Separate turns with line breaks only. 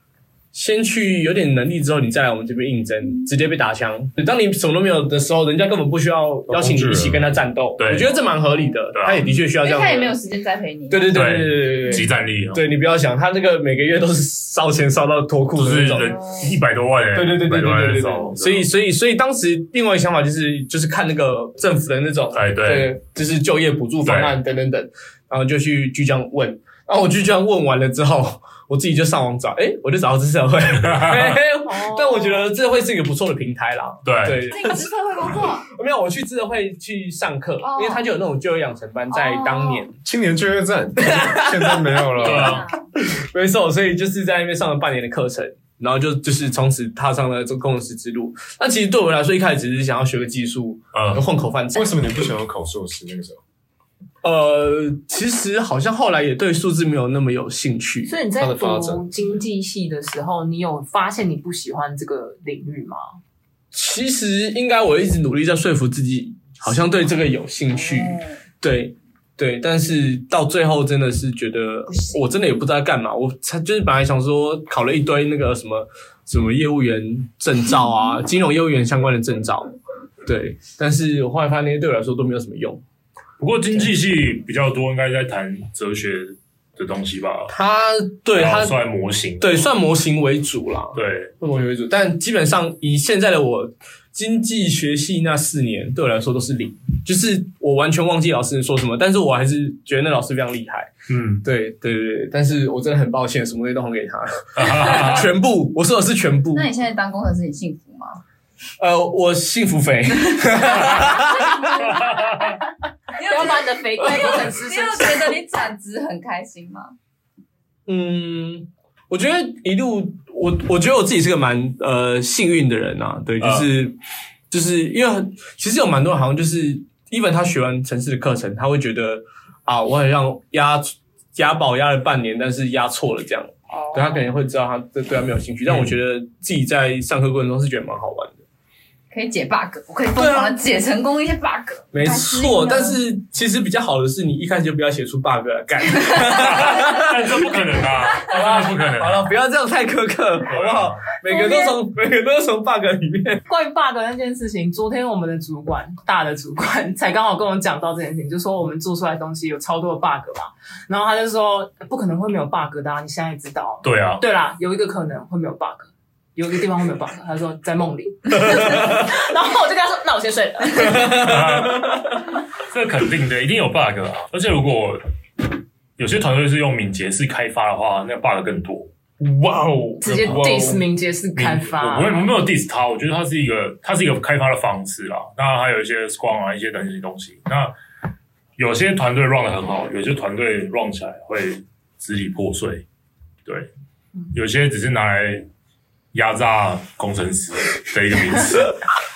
先去有点能力之后，你再来我们这边应征，直接被打枪。当你什么都没有的时候，人家根本不需要邀请你一起跟他战斗。
对
我觉得这蛮合理的
对，啊
他也的确需要这
因为
样。
他也没有时间栽培你。啊
对。对对对对对对
集
对，
战力啊，
对你不要想，他那个每个月都是烧钱烧到脱裤
就
的
是
那种。
人一百多万人，
对对对对对
100
对
多万
对
人
对
少，
所以所以所以当时另外一个想法就是就是看那个政府的那种
哎对，
对，就是就业补助方案等等等，然后就去巨匠问，然后我去巨匠问完了之后，我自己就上网找，哎，我就找到这社会，嘿嘿但我觉得这会是一个不错的平台啦。
对
对，
自己是社会工作，
没有我去智慧去上课
哦，
因为他就有那种就业养成班，在当年，
青年就业站现在没有
对
了，
啊，
没错，所以就是在那边上了半年的课程，然后就就是从此踏上了这工程师之路。那其实对我来说，一开始只是想要学个技术，
嗯，
混口饭吃
为。什么你不想要考硕士那个时候？
呃，其实好像后来也对数字没有那么有兴趣。
所以你在
它的发
读
展
经济系的时候，你有发现你不喜欢这个领域吗？
其实应该我一直努力在说服自己，好像对这个有兴趣，
哎
对对，但是到最后真的是觉得
行
我真的也不知道在干嘛。我才就是本来想说考了一堆那个什么什么业务员证照啊，金融业务员相关的证照，对，但是我后来发现那些对我来说都没有什么用。
不过经济系比较多，应该在谈哲学的东西吧，
他对
然后
他
算模型，
对算模型为主啦，
对，
论文为主，但基本上以现在的我经济学系那四年，对我来说都是零，就是我完全忘记老师说什么，但是我还是觉得那老师非常厉害。
嗯，
对对对，对但是我真的很抱歉，什么东西都还给他，
啊
全部，我说的是全部
那。你现在当工程师，你幸福吗？
呃，我幸福肥，
不要
你有觉得
把你的肥
啊
怪工程师
你
身
有
上。
觉得你转职很开心吗？
嗯，我觉得一路，我我觉得我自己是个蛮呃幸运的人啊，对，就是、就是因为很其实有蛮多人好像就是，even 他学完城市的课程，他会觉得啊，我好像押押宝押了半年，但是押错了这样，对他可能会知道他对对他没有兴趣，但我觉得自己在上课过程中是觉得蛮好玩的。
可以解 bug，我可以疯狂的解成功一些 bug。
没错，
开
但
心啊
是其实比较好的是，你一开始就不要写出 bug 来干。
但 这不可能 啊，这真的不可 能
好
啊，
了，不要这样太苛刻，好不好？每个都从每个都从 bug 里面
关于 bug 那件事情，昨天我们的主管，大的主管才刚好跟我讲到这件事情，就说我们做出来的东西有超多的 bug 嘛，然后他就说不可能会没有 bug 的、啊，你现在也知道。
对啊，
对啦，有一个可能会没有 bug，有一个地方会没有 bug，他说在梦里， 然后我就跟他说，那我先睡了。
这肯定的，一定有 bug 啊，而且如果有些团队是用敏捷式开发的话，那 bug 更多。哇哦，
直接
哇哦
diss 敏捷式开
我
发
我，没有我没有 diss 他，我觉得他是一个它是一个开发的方式啦。那还有一些 Scrum 啊一些等等东西。那有些团队 run 的很好，有些团队 run 起来会支离破碎。对，
嗯
有些只是拿来压榨工程师的一个名 词。